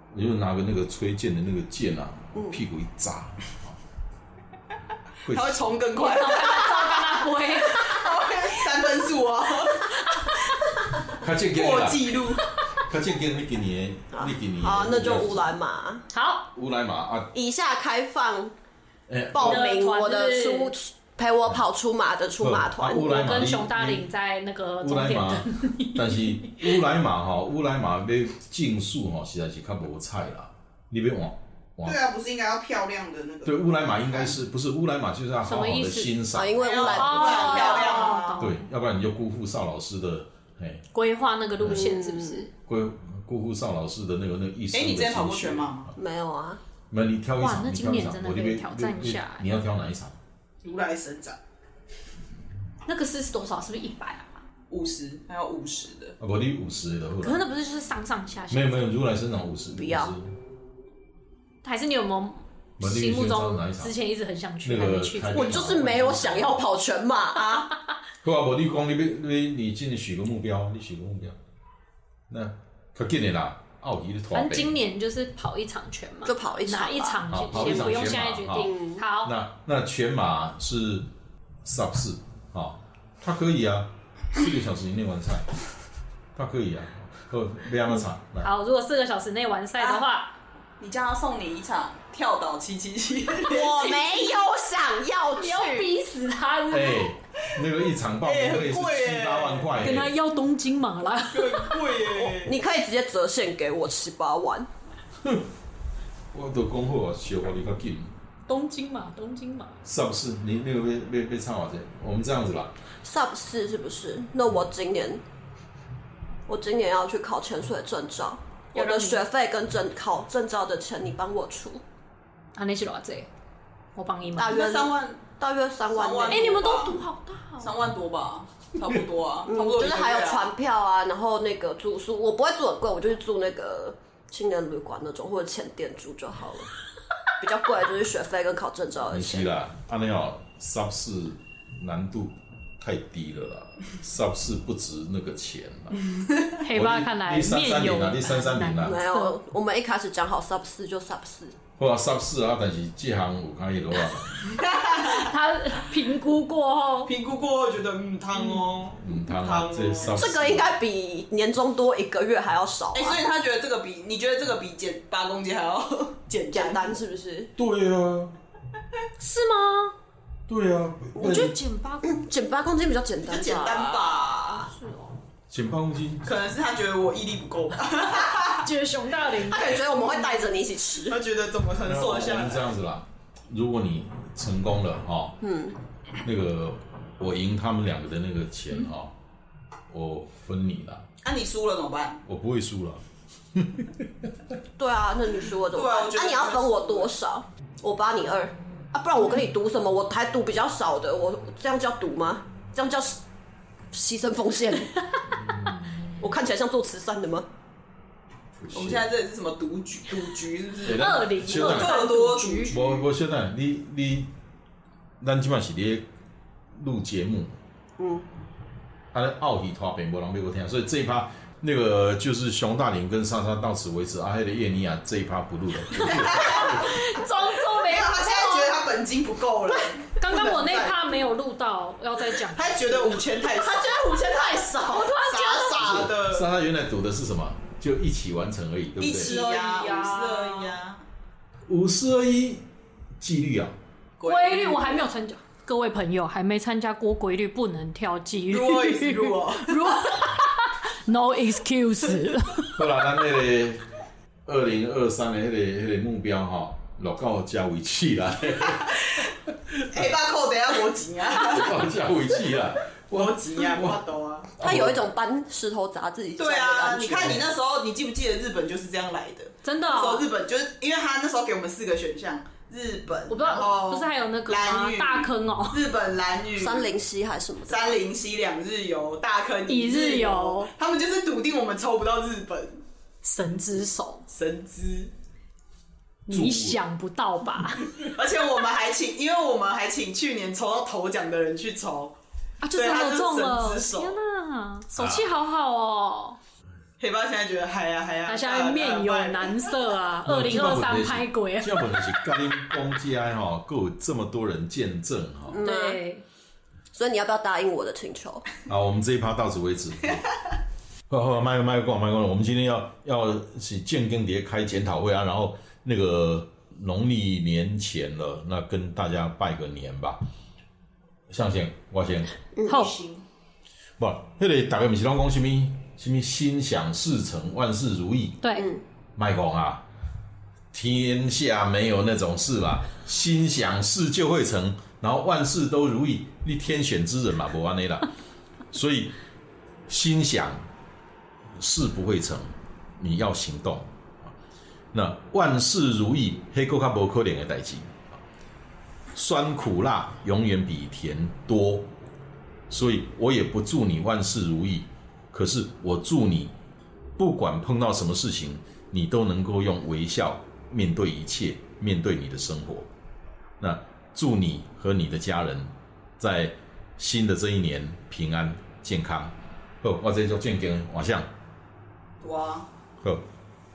我就拿个那个吹箭的那个箭啊，屁股一扎，会他会冲更 快，糟糕啦，不会。他会三分速哦，他这给你破啦，纪录。他这给你给你，你给你 好，那就乌来马。好，乌来马啊，以下开放哎，报你的名团我的是出陪我跑出马的出马团啊。乌来我马跟你熊大你林在那个乌终来点 马等。，但是乌来马吼，乌来马要竞速吼，实在是较无彩啦。你要换换对啊，不是应该要漂亮的那个？对乌来马应该是不是乌来马就是要好好什么意的思欣赏啊，，因为乌来哦马漂亮啊懂对，要不然你就辜负邵老师的哎，规划那个路线是不是？辜辜负邵老师的那个那个一生哎，的你之前跑过心血全马？吗？没有啊，没有，你挑一哇场，那你今挑一年场真，的我就可以被挑战一下你要挑哪一场？啊如来神掌，那个是多少？是不是一百啊？五十还有五十的，啊，我你五十的，可是那不是就是上上下下？没有没有，如来生长五十，不要50还是你有没有门心绿目勋章哪中一场之？前一直很想去，那个还没去？台我就是没有想要跑全马啊，好啊，无你讲你要你你真的许个目标，你许个目标，那较紧的啦，奥迪的拖反正背今年就是跑一场全马，就跑一场吧哪一场好跑一先场不用全现马在决定。好，那那全马是 sub 四啊，他可以啊，四个小时以内完赛，他可以啊，呃，两个场来，好，如果四个小时内完赛的啊话，你叫他送你一场跳岛七七七，我没有想要你要去。逼死他，哎、那个一场报名费是哎很贵耶七八万块、跟他欸，要东京马拉。很贵耶。你可以直接折现给我十八万，我都讲好啊，小我你较紧。东京马，东京马， sub 四，你那个被被被唱好这，我们这样子啦，上市是不是？那我今年，我今年要去考潜水证照，我要的让你学费跟证考证照的钱你帮我出，啊，那是多少钱？我帮你买。大哎、约那三万，大约三三万万内。你们都读好大哦！三万多吧，差不多啊，差嗯不多就一是个月啊还有船票啊，然后那个住宿，我不会住很贵，我就是住那个青年旅馆那种或者浅店住 就好了。比较贵的就是学费跟考证照的没钱事。啦，安尼哦，sub 四难度太低了啦，sub 四不值那个钱啦。黑爸看来第三三面有零啊，第三三零啊，没哦有，我们一开始讲好 sub 四就 sub 四，或 sub 四啊，但是这行有可以的话，他评估过后，评估过后觉得嗯汤哦，嗯，他汤啦哦，这 sub 这个应该比年终多一个月还要少啊哎，吧？所以他觉得这个比你觉得这个比减八公斤还要简简单，单是不是？对啊，是吗？对啊，我觉得减八公减八公斤比较简单吧，嗯简单吧？是哦，减八公斤，可能是他觉得我毅力不够吧，觉得熊大林他可能觉得我们会带着你一起吃。他觉得怎么可能瘦得下我们这来？样子啦，如果你成功了哈，嗯，那个我赢他们两个的那个钱哈，我分你啦，那啊你输了怎么办？我不会输了。对啊，那你说我怎么对啊办我？觉那、得你要分我多少？我八你二啊，不然我跟你赌什么？我还赌比较少的，我这样叫赌吗？这样叫牺牺牲 奉献？我看起来像做慈善的吗？我们现在这里是什么赌局？赌局是不是？二零现在二三各赌多局，无无现在你你，咱即摆是咧录节目，嗯，啊，咱奥体拖平无人要我听，所以这一趴那个就是熊大林跟莎莎到此为止，啊，迄个叶尼亚这一趴不录了，装作没没有，他现在觉得他本金不够了，刚刚我那趴没有录到，要再讲。他觉得五千太少，他觉得五千太少，我突然傻傻的， 莎莎原来赌的是什么？就一起完成而已，对不一对？起呀，对五四二一啊，五四二一纪律啊，规律我还没有参加，各位朋友还没参加过规律不能跳纪律。 rule is rule。如 no excuse，好啦，咱迄个二零二三的迄、个迄、个目标吼、落到遮为止啦， 哎，爸扣等下我钱啊，落到遮为止啦，我钱啊，我懂啊。他有一种搬石头砸自己脚的对感啊，觉。你看你那时候，你记不记得日本就是这样来的？真的那时哦、候日本就是因为他那时候给我们四个选项，日本，我不知然道，后不是还有那个吗蓝屿大坑哦、日本蓝屿三零七还是什么的？三零西两日游大坑一日游游，他们就是笃定我们抽不到日本神之手，神之，你想不到 吧？而且我们还请，因为我们还请去年抽到头奖的人去抽，啊，就真的中了！对他就是神之手啊天哪、手气好好哦、黑豹现在觉得嗨呀嗨呀，他现在面有难色啊，二零二三拍鬼啊。这本是跟恁公家吼，够有这么多人见证哈。嗯啊对，所以你要不要答应我的请求？好，我们这一趴到此为 止。好好，麦克麦克过麦克过，我们今天要要是建更迭开检讨会啊，然后那个农历年前了，那跟大家拜个年吧。上先，我先，嗯好，不，迄、个大家不是拢讲什么什么心想事成，万事如意。嗯对，麦讲啊，天下没有那种事啦，心想事就会成，然后万事都如意，你天选之人嘛，不完内啦。所以心想事不会成，你要行动。那万事如意，黑够卡伯可怜的代志，酸苦辣永远比甜多，所以我也不祝你万事如意，可是我祝你不管碰到什么事情，你都能够用微笑面对一切，面对你的生活。那祝你和你的家人在新的这一年平安健康。好，我这就健康往向我好，